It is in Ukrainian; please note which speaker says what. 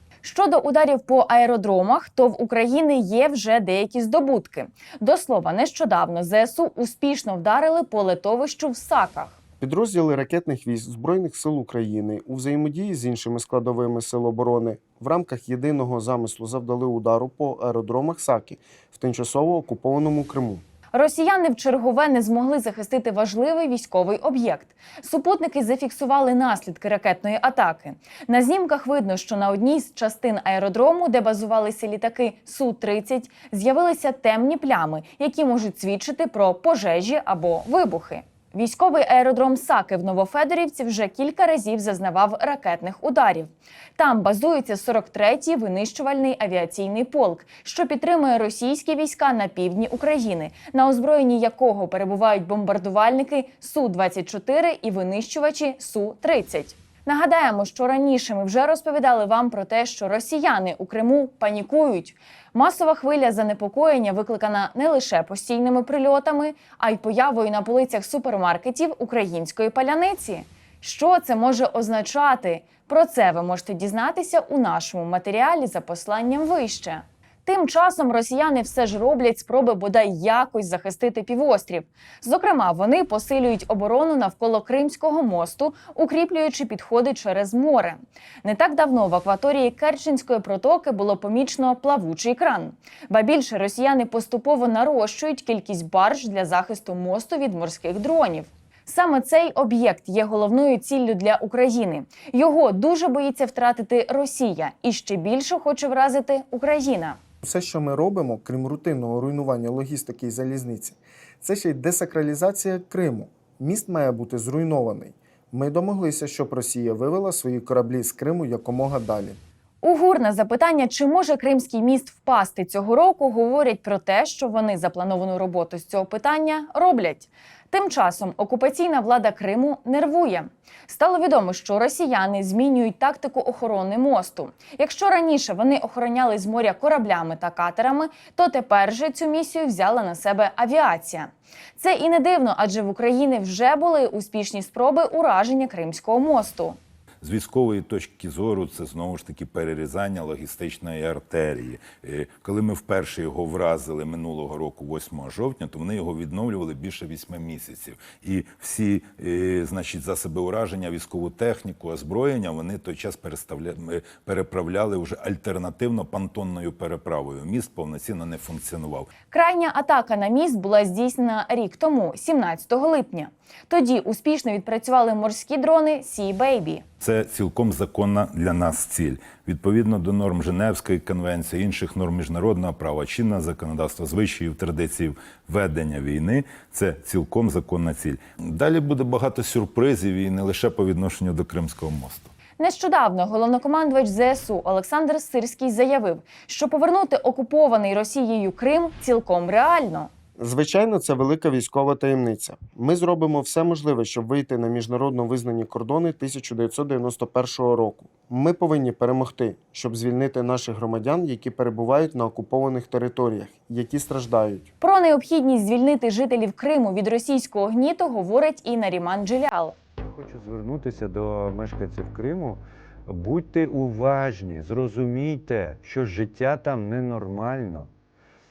Speaker 1: Щодо ударів по аеродромах, то в України є вже деякі здобутки. До слова, нещодавно ЗСУ успішно вдарили по литовищу в Саках.
Speaker 2: Підрозділи ракетних військ Збройних сил України у взаємодії з іншими складовими сил оборони в рамках єдиного замислу завдали удару по аеродромах Саки в тимчасово окупованому Криму.
Speaker 1: Росіяни в чергове не змогли захистити важливий військовий об'єкт. Супутники зафіксували наслідки ракетної атаки. На знімках видно, що на одній з частин аеродрому, де базувалися літаки су 30 з'явилися темні плями, які можуть свідчити про пожежі або вибухи. Військовий аеродром Саки в Новофедорівці вже кілька разів зазнавав ракетних ударів. Там базується 43-й винищувальний авіаційний полк, що підтримує російські війська на півдні України, на озброєнні якого перебувають бомбардувальники су 24 і винищувачі су 30 Нагадаємо, що раніше ми вже розповідали вам про те, що росіяни у Криму панікують. Масова хвиля занепокоєння викликана не лише постійними прильотами, а й появою на полицях супермаркетів української паляниці. Що це може означати? Про це ви можете дізнатися у нашому матеріалі за посланням вище. Тим часом росіяни все ж роблять спроби бодай якось захистити півострів. Зокрема, вони посилюють оборону навколо Кримського мосту, укріплюючи підходи через море. Не так давно в акваторії Керченської протоки було помічено плавучий кран. Ба більше росіяни поступово нарощують кількість барж для захисту мосту від морських дронів. Саме цей об'єкт є головною ціллю для України. Його дуже боїться втратити Росія і ще більше хоче вразити Україна.
Speaker 2: Все, що ми робимо, крім рутинного руйнування логістики і залізниці, це ще й десакралізація Криму. Міст має бути зруйнований. Ми домоглися, щоб Росія вивела свої кораблі з Криму якомога далі.
Speaker 1: У ГУР на запитання, чи може Кримський міст впасти цього року, говорять про те, що вони заплановану роботу з цього питання роблять. Тим часом окупаційна влада Криму нервує. Стало відомо, що росіяни змінюють тактику охорони мосту. Якщо раніше вони охороняли з моря кораблями та катерами, то тепер же цю місію взяла на себе авіація. Це і не дивно, адже в Україні вже були успішні спроби ураження Кримського мосту.
Speaker 3: З військової точки зору це знову ж таки перерізання логістичної артерії. Е, Коли ми вперше його вразили минулого року, 8 жовтня, то вони його відновлювали більше 8 місяців. І всі, е, значить, засоби ураження, військову техніку, озброєння вони той час е, переправляли вже альтернативно понтонною переправою. Міст повноцінно не функціонував.
Speaker 1: Крайня атака на міст була здійснена рік тому, 17 липня. Тоді успішно відпрацювали морські дрони Sea Baby.
Speaker 3: Це цілком законна для нас ціль. Відповідно до норм Женевської конвенції, інших норм міжнародного права, чинного законодавства, звичаїв, традицій ведення війни це цілком законна ціль. Далі буде багато сюрпризів і не лише по відношенню до Кримського мосту.
Speaker 1: Нещодавно головнокомандувач ЗСУ Олександр Сирський заявив, що повернути окупований Росією Крим цілком реально.
Speaker 2: Звичайно, це велика військова таємниця. Ми зробимо все можливе, щоб вийти на міжнародно визнані кордони 1991 року. Ми повинні перемогти, щоб звільнити наших громадян, які перебувають на окупованих територіях, які страждають.
Speaker 1: Про необхідність звільнити жителів Криму від російського гніту говорить і Наріман Джилял.
Speaker 4: Хочу звернутися до мешканців Криму. Будьте уважні, зрозумійте, що життя там ненормально.